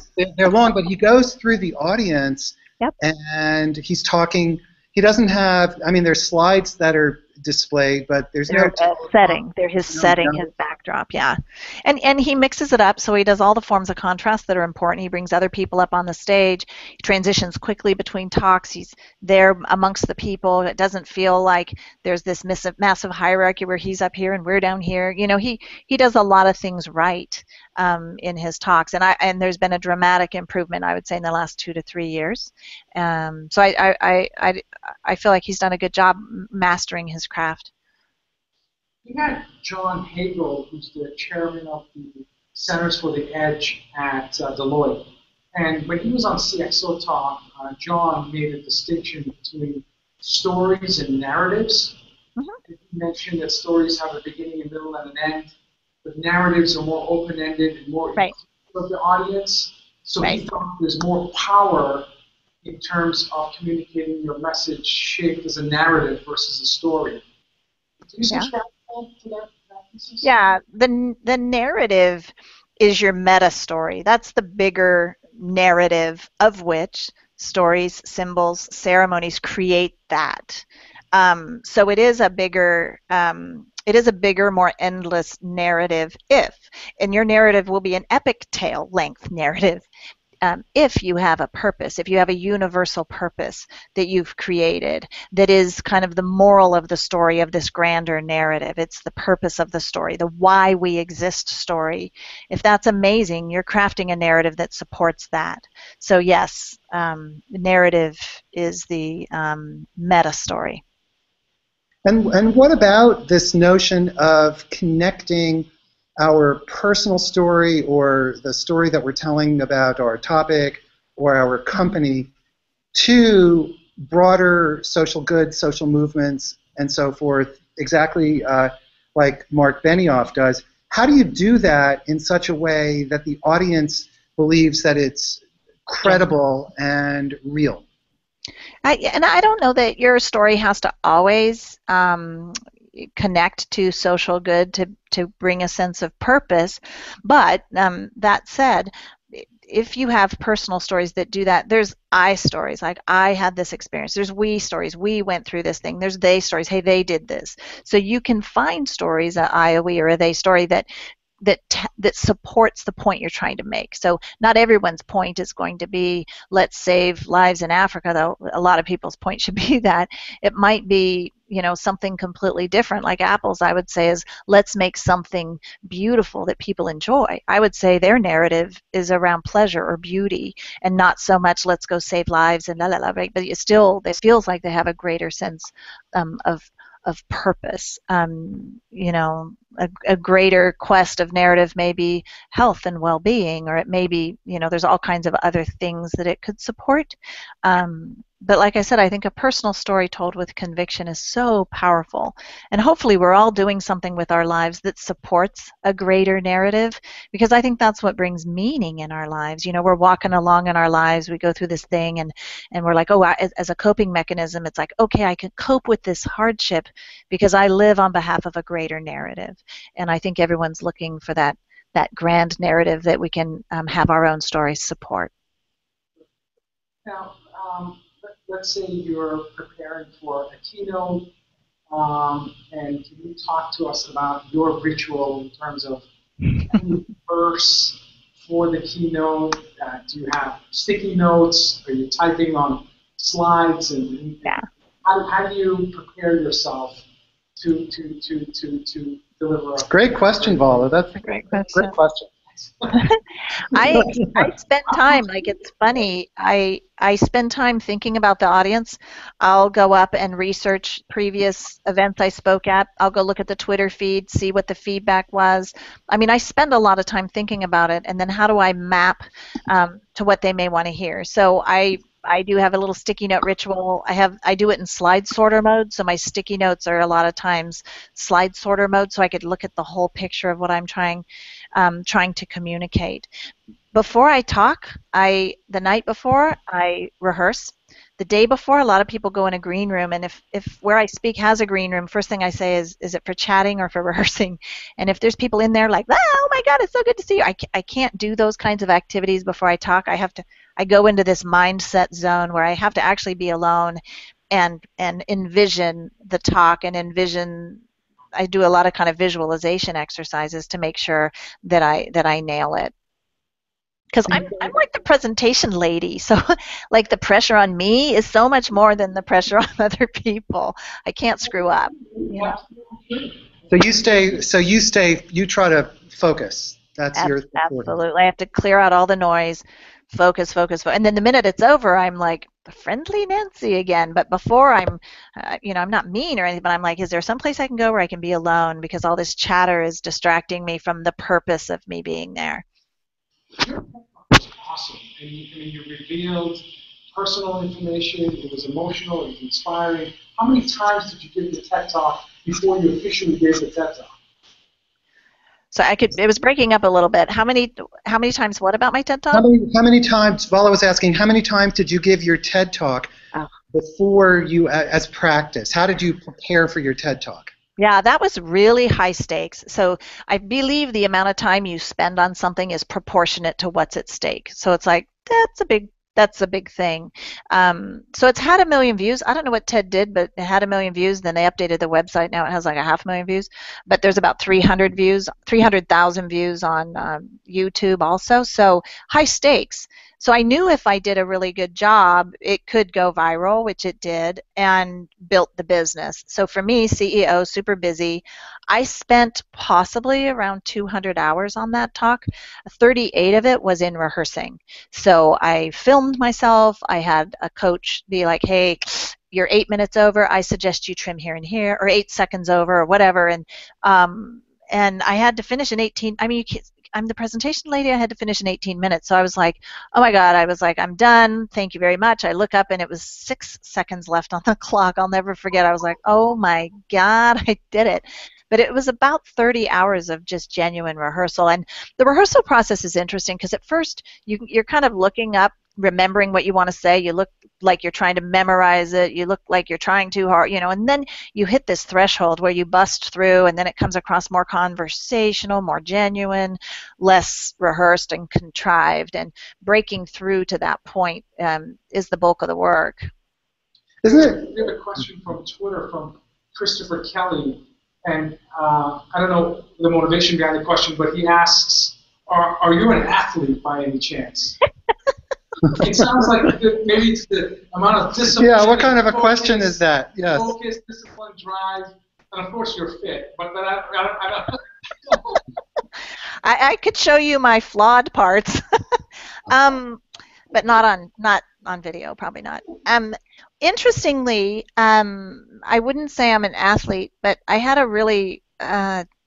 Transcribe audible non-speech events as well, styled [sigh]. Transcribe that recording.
[laughs] they're long, but he goes through the audience, yep. and he's talking. He doesn't have. I mean, there's slides that are displayed, but there's They're no setting. They're his no, setting, his backdrop. Yeah, and and he mixes it up. So he does all the forms of contrast that are important. He brings other people up on the stage. He transitions quickly between talks. He's there amongst the people. It doesn't feel like there's this massive hierarchy where he's up here and we're down here. You know, he he does a lot of things right um, in his talks, and I and there's been a dramatic improvement, I would say, in the last two to three years. Um, so I, I I I I feel like he's done a good job mastering his craft. You had John Hagel, who's the chairman of the Centers for the Edge at uh, Deloitte. And when he was on CXO Talk, uh, John made a distinction between stories and narratives. Mm-hmm. He mentioned that stories have a beginning, a middle, and an end. But narratives are more open-ended and more right. of the audience. So right. he thought there's more power in terms of communicating your message shaped as a narrative versus a story. Do you yeah. to that, that Yeah, the, the narrative is your meta story. That's the bigger narrative of which stories, symbols, ceremonies create that. Um, so it is a bigger um, it is a bigger, more endless narrative if, and your narrative will be an epic tale length narrative um, if you have a purpose, if you have a universal purpose that you've created that is kind of the moral of the story of this grander narrative. It's the purpose of the story, the why we exist story. If that's amazing, you're crafting a narrative that supports that. So, yes, um, narrative is the um, meta story. And, and what about this notion of connecting our personal story or the story that we're telling about our topic or our company to broader social goods, social movements, and so forth, exactly uh, like Marc Benioff does. How do you do that in such a way that the audience believes that it's credible and real? I, and I don't know that your story has to always um, connect to social good to, to bring a sense of purpose. But um, that said, if you have personal stories that do that, there's I stories, like I had this experience. There's we stories, we went through this thing. There's they stories, hey, they did this. So you can find stories, a I, a we, or a they story that that t- that supports the point you're trying to make. So not everyone's point is going to be let's save lives in Africa, though a lot of people's point should [laughs] be that. It might be you know something completely different. Like Apple's i would say is let's make something beautiful that people enjoy. I would say their narrative is around pleasure or beauty and not so much let's go save lives and la la la right? But it still it feels like they have a greater sense um, of of purpose. Um, you know, a, a, greater quest of narrative may be health and well-being, or it may be, you know, there's all kinds of other things that it could support. Um, but like I said, I think a personal story told with conviction is so powerful. And hopefully, we're all doing something with our lives that supports a greater narrative because I think that's what brings meaning in our lives. You know, we're walking along in our lives, we go through this thing, and, and we're like, oh, as, as a coping mechanism, it's like, okay, I can cope with this hardship because I live on behalf of a greater narrative. And I think everyone's looking for that, that grand narrative that we can um, have our own stories support. Now, um, let's say you're preparing for a keynote, um, and can you talk to us about your ritual in terms of any [laughs] verse for the keynote? Uh, do you have sticky notes? Are you typing on slides? And, yeah. how, how do you prepare yourself to, to, to, to, to deliver a Great question, Vala. That's a great question. Great question. [laughs] I I spend time like it's funny. I I spend time thinking about the audience. I'll go up and research previous events I spoke at. I'll go look at the Twitter feed, see what the feedback was. I mean, I spend a lot of time thinking about it, and then how do I map um, to what they may want to hear? So I I do have a little sticky note ritual. I have I do it in slide sorter mode, so my sticky notes are a lot of times slide sorter mode, so I could look at the whole picture of what I'm trying um, trying to communicate. Before I talk, I the night before I rehearse. The day before, a lot of people go in a green room, and if, if where I speak has a green room, first thing I say is, is it for chatting or for [laughs] rehearsing? And if there's people in there like, oh my God, it's so good to see you, I, I can't do those kinds of activities before I talk. I have to I go into this mindset zone where I have to actually be alone and and envision the talk and envision I do a lot of kind of visualization exercises to make sure that I that I nail it. Because I'm, mm-hmm. I'm like the presentation lady, [laughs] so like the pressure on me is so much more than the pressure [laughs] on other people. I can't screw up. You know? So you stay. So you stay. You try to focus. That's Ab- your absolutely. I have to clear out all the noise, focus, focus, focus. and then the minute it's over, I'm like friendly Nancy again. But before I'm, uh, you know, I'm not mean or anything, but I'm like, is there some place I can go where I can be alone because all this chatter is distracting me from the purpose of me being there. Awesome. And you, you revealed personal information. It was emotional. It was inspiring. How many times did you give the TED Talk before you officially gave the TED Talk? So I could. It was breaking up a little bit. How many? How many times? What about my TED talk? How many, how many times? While I was asking, how many times did you give your TED talk Oh. before you, as practice? How did you prepare for your TED talk? Yeah, that was really high stakes. So I believe the amount of time you spend on something is proportionate to what's at stake. So it's like that's a big that's a big thing. Um, so it's had a million views. I don't know what TED did, but it had a million views. Then they updated the website. Now it has like a half million views. But there's about 300 views, 300,000 views on um, YouTube also. So high stakes. So I knew if I did a really good job, it could go viral, which it did, and built the business. So for me, CEO, super busy. I spent possibly around 200 hours on that talk. 38 of it was in rehearsing. So I filmed myself. I had a coach be like, hey, you're eight minutes over. I suggest you trim here and here, or eight seconds over, or whatever. And um, and I had to finish in 18. I mean, you can't, I'm the presentation lady. I had to finish in 18 minutes. So I was like, oh my God. I was like, I'm done. Thank you very much. I look up and it was six seconds left on [laughs] the clock. I'll never forget. I was like, oh my God, [laughs] I did it. But it was about 30 hours of just genuine rehearsal. And the rehearsal process is interesting because at first you, you're kind of looking up remembering what you want to say. You look like you're trying to memorize it. You look like you're trying too hard, you know, and then you hit this threshold where you bust through and then it comes across more conversational, more genuine, less rehearsed and contrived. And breaking through to that point um, is the bulk of the work. Isn't it? We have a question from Twitter from Christopher Kelly. And uh, I don't know the motivation behind the question, but he asks, are, are you an athlete by any chance? [laughs] it sounds like maybe it's the amount of discipline. Yeah, what kind of a focus, question is that? Yes. Focus, discipline, drive, and of course you're fit. But, but I, I, don't- I, don't- [laughs] I, I could show you my flawed parts, [laughs] um, but not on not on video, probably not. Um, interestingly, um, I wouldn't say I'm an athlete, but I had a really uh,